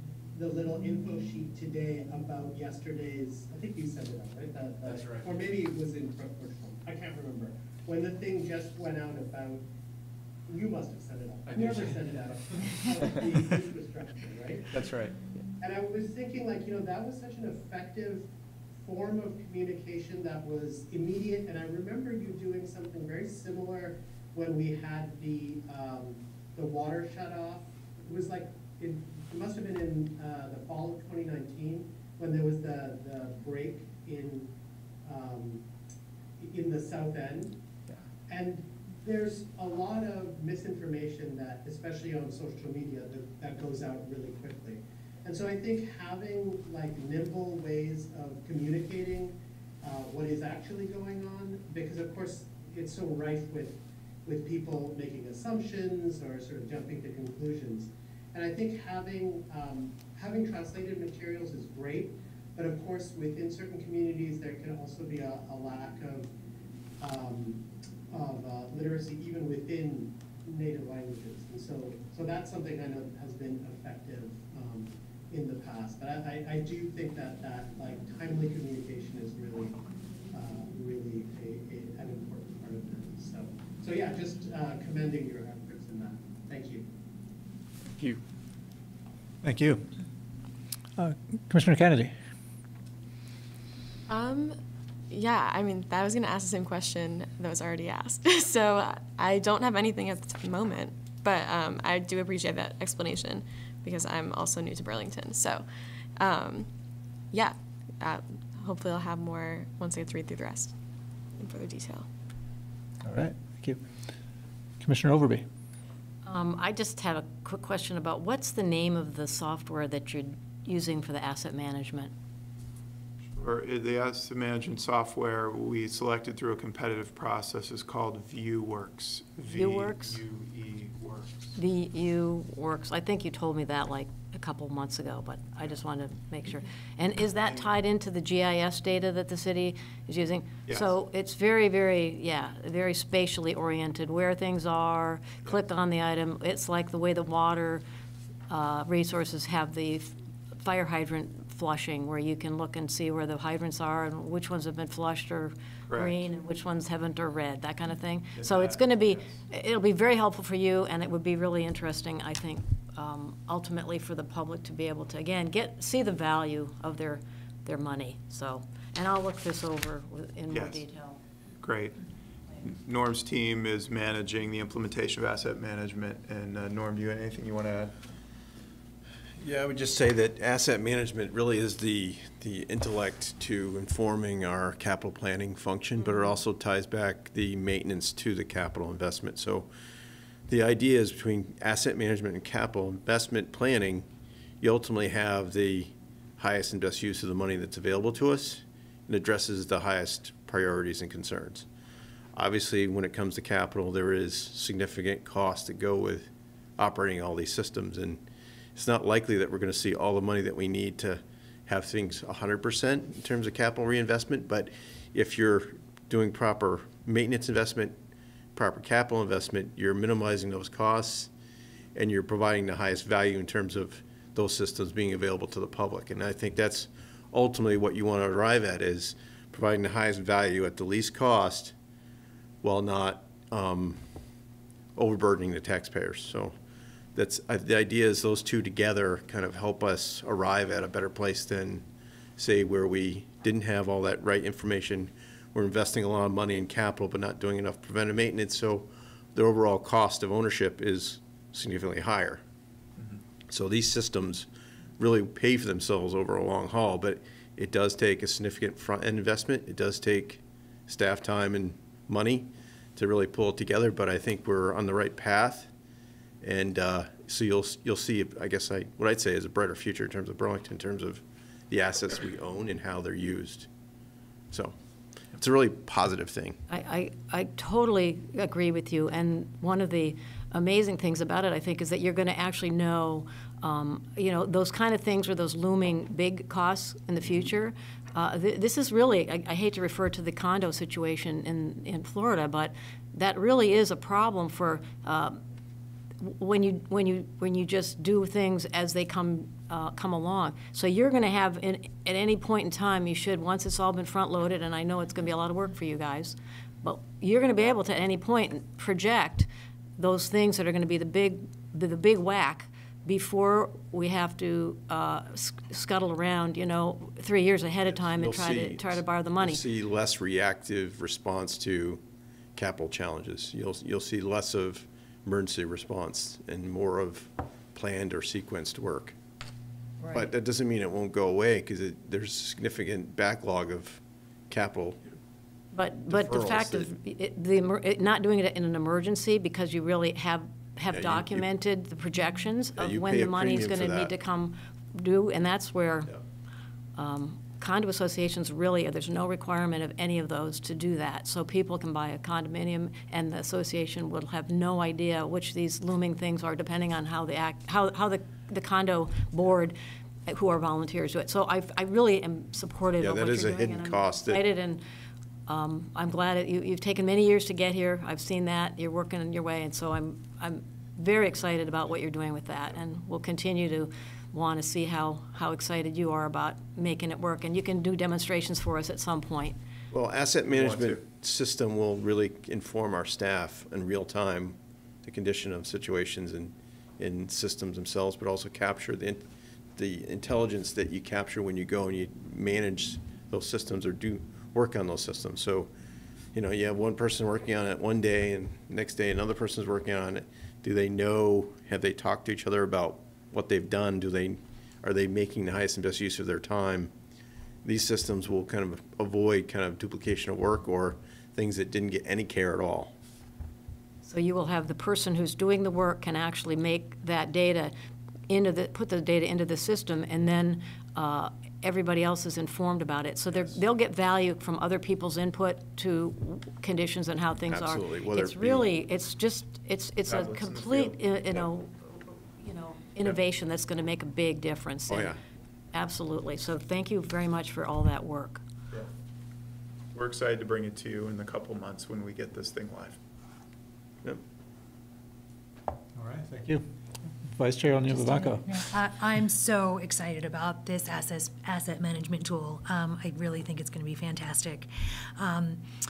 the little info sheet today about yesterday's, I think you sent it out, right? The- the- That's right. Or maybe it was in, one? I can't remember. When the thing just went out about, you must have sent it out. I did. Whoever sent it out. about The infrastructure, right? That's right. And I was thinking like, you know, that was such an effective form of communication that was immediate, and I remember you doing something very similar when we had the, um, the water shut off. It was like, it, it must have been in, uh, the fall of twenty nineteen, when there was the, the break in, um, in the south end. yeah. And there's a lot of misinformation that, especially on social media, that, that goes out really quickly. And so I think having like nimble ways of communicating uh, what is actually going on, because of course, it's so rife with, with people making assumptions or sort of jumping to conclusions. And I think having, um, having translated materials is great, but of course, within certain communities, there can also be a, a lack of, um, of uh, literacy even within native languages. And so, so that's something I know has been effective um, in the past. But I, I, I do think that that like timely communication is really, uh, really a, a, an important part of this. So, so yeah, just uh, commending your efforts in that. Thank you. Thank you. Thank you. Uh, Commissioner Kennedy? Um, yeah, I mean, I was going to ask the same question that was already asked. so uh, I don't have anything at the moment, but um, I do appreciate that explanation because I'm also new to Burlington. So, um, yeah, uh, hopefully I'll have more once I get to read through the rest in further detail. All right, thank you. Commissioner Overby? Um, I just have a quick question about what's the name of the software that you're using for the asset management? Or uh, the asset management software we selected through a competitive process is called VUEWorks. VUEWorks? V-U-E Works. VU Works, I think you told me that like a couple months ago, but I just wanted to make sure. And is that tied into the GIS data that the city is using? Yes. So it's very, very, yeah, very spatially oriented, where things are, click on the item. It's like the way the water uh, resources have the fire hydrant flushing, where you can look and see where the hydrants are and which ones have been flushed or Correct. green and which ones haven't or red, that kind of thing. Did So it's going to be, yes. it'll be very helpful for you, and it would be really interesting, I think, um, ultimately for the public to be able to, again, get, see the value of their, their money, so. And I'll look this over with- in more Yes. detail. Great. Norm's team is managing the implementation of asset management. And uh, Norm, do you have anything you want to add? Yeah, I would just say that asset management really is the, the intellect to informing our capital planning function, but it mm-hmm. also ties back the maintenance to the capital investment. So the idea is between asset management and capital investment planning, you ultimately have the highest and best use of the money that's available to us and addresses the highest priorities and concerns. Obviously, when it comes to capital, there is significant costs that go with operating all these systems, and it's not likely that we're going to see all the money that we need to have things 100% in terms of capital reinvestment, but if you're doing proper maintenance investment, proper capital investment, you're minimizing those costs, and you're providing the highest value in terms of those systems being available to the public. And I think that's ultimately what you want to arrive at, is providing the highest value at the least cost while not um, overburdening the taxpayers. So that's, uh, the idea is those two together kind of help us arrive at a better place than, say, where we didn't have all that right information. We're investing a lot of money in capital, but not doing enough preventive maintenance, so the overall cost of ownership is significantly higher. So these systems really pay for themselves over a long haul, but it does take a significant front-end investment. It does take staff time and money to really pull it together, but I think we're on the right path. And uh, so you'll, you'll see, I guess I, what I'd say is a brighter future in terms of Burlington, in terms of the assets we own and how they're used. So it's a really positive thing. I, I, I totally agree with you, and one of the amazing things about it, I think, is that you're going to actually know, um, you know, those kind of things or those looming big costs in the future. Uh, th- this is really, I, I hate to refer to the condo situation in, in Florida, but that really is a problem for um, when you when you when you just do things as they come uh, come along. So you're going to have in, at any point in time you should once it's all been front loaded, and I know it's going to be a lot of work for you guys, but you're going to be able to at any point project those things that are going to be the big the, the big whack before we have to uh, sc- scuttle around, you know, three years ahead of time and try to, try to borrow the money. You'll see less reactive response to capital challenges. You'll, you'll see less of emergency response and more of planned or sequenced work. But that doesn't mean it won't go away, because there's a significant backlog of capital. But, but the fact of, it- the, it- not doing it in an emergency because you really have, Yeah, have you- you- documented the projections Yeah, of when the money is gonna need to come due, and that's where Yeah. um, condo associations really, there's no requirement of any of those to do that. So people can buy a condominium, and the association will have no idea which these looming things are, depending on how the act, how, how the, the condo board, who are volunteers do it. So I, I really am supportive Yeah, of that what is you're a doing. hidden and I'm cost Excited, and um, I'm glad that you, you've taken many years to get here. I've seen that. You're working in your way, and so I'm, I'm very excited about what you're doing with that, and we'll continue to want to see how, how excited you are about making it work. And you can do demonstrations for us at some point. Well, asset management system will really inform our staff in real time, the condition of situations and, in systems themselves, but also capture the, in- the intelligence that you capture when you go and you manage those systems or do work on those systems. So, you know, you have one person working on it one day and next day another person's working on it. Do they know, have they talked to each other about what they've done? Do they, are they making the highest and best use of their time? these systems will kind of avoid kind of duplication of work or things that didn't get any care at all. So you will have the person who's doing the work can actually make that data into the, put the data into the system, and then uh, everybody else is informed about it. So they're, they'll get value from other people's input to conditions and how things are. Absolutely, It's it really, it's just, it's, it's a Tablets complete, uh, you know, innovation that's going to make a big difference. Oh, And yeah. Absolutely. So thank you very much for all that work. We're excited to bring it to you in a couple months when we get this thing live. Yep. All right, thank you. Vice Chair O'Neill-Vivanco. I- I'm so excited about this asset, asset management tool. Um, I really think it's going to be fantastic. Um,